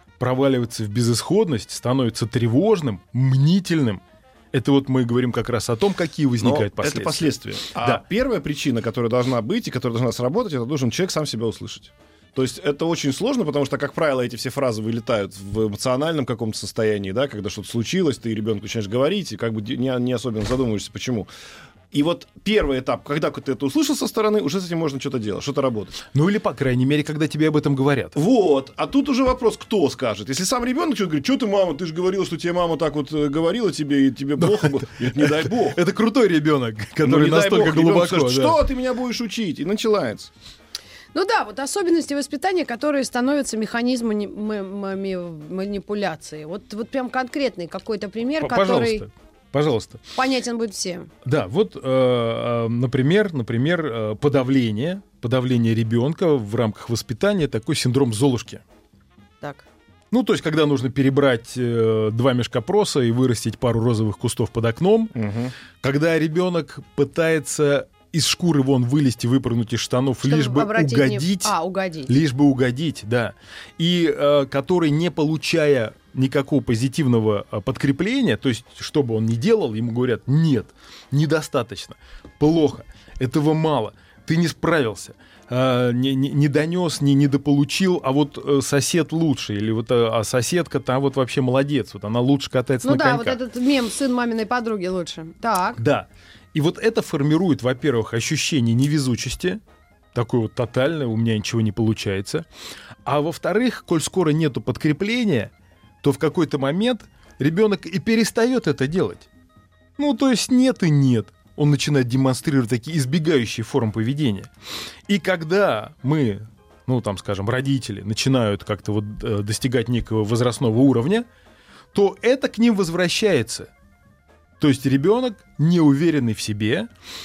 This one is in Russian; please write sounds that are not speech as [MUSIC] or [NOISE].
проваливается в безысходность, становится тревожным, мнительным. Это вот мы говорим как раз о том, какие Но возникают это последствия. последствия. А Да. первая причина, которая должна быть и которая должна сработать, это должен человек сам себя услышать. То есть это очень сложно, потому что, как правило, эти все фразы вылетают в эмоциональном каком-то состоянии, да, когда что-то случилось, ты ребенку начинаешь говорить, и как бы не, не особенно задумываешься, почему. И вот первый этап, когда ты это услышал со стороны, уже с этим можно что-то делать, что-то работать. Ну или, по крайней мере, когда тебе об этом говорят. Вот. А тут уже вопрос, кто скажет. Если сам ребенок что-то говорит, что ты, мама, ты же говорила, что тебе мама так вот э, говорила тебе, и тебе плохо было. Говорит, не дай [LAUGHS] бог. Это крутой ребенок, Ну, который настолько бог, глубоко. скажет, да. что ты меня будешь учить? И начинается. Ну да, вот особенности воспитания, которые становятся механизмами манипуляции. Вот, вот прям конкретный какой-то пример, П- который Пожалуйста. Пожалуйста. понятен будет всем. Да, вот, э, э, например, например, э, подавление, подавление ребенка в рамках воспитания, такой синдром Золушки. Так. Ну, то есть, когда нужно перебрать э, два мешка проса и вырастить пару розовых кустов под окном, когда ребенок пытается из шкуры вон вылезти, выпрыгнуть из штанов, Чтобы лишь бы угодить, А, угодить. лишь бы угодить, да, и э, который, не получая никакого позитивного э, подкрепления, то есть, что бы он ни делал, ему говорят, нет, недостаточно, плохо, этого мало, ты не справился, э, не, не, не донес, не недополучил, а вот э, сосед лучше, или вот а соседка там вот вообще молодец, вот она лучше катается Ну на да, вот коньках. этот мем сын маминой подруги лучше. Так. Да. И вот это формирует, во-первых, ощущение невезучести, такое вот тотальное, у меня ничего не получается. А во-вторых, коль скоро нету подкрепления, то в какой-то момент ребенок и перестает это делать. Ну, то есть нет и нет. Он начинает демонстрировать такие избегающие формы поведения. И когда мы, ну, там, скажем, родители начинают как-то вот э, достигать некого возрастного уровня, то это к ним возвращается. То есть ребенок, неуверенный в себе,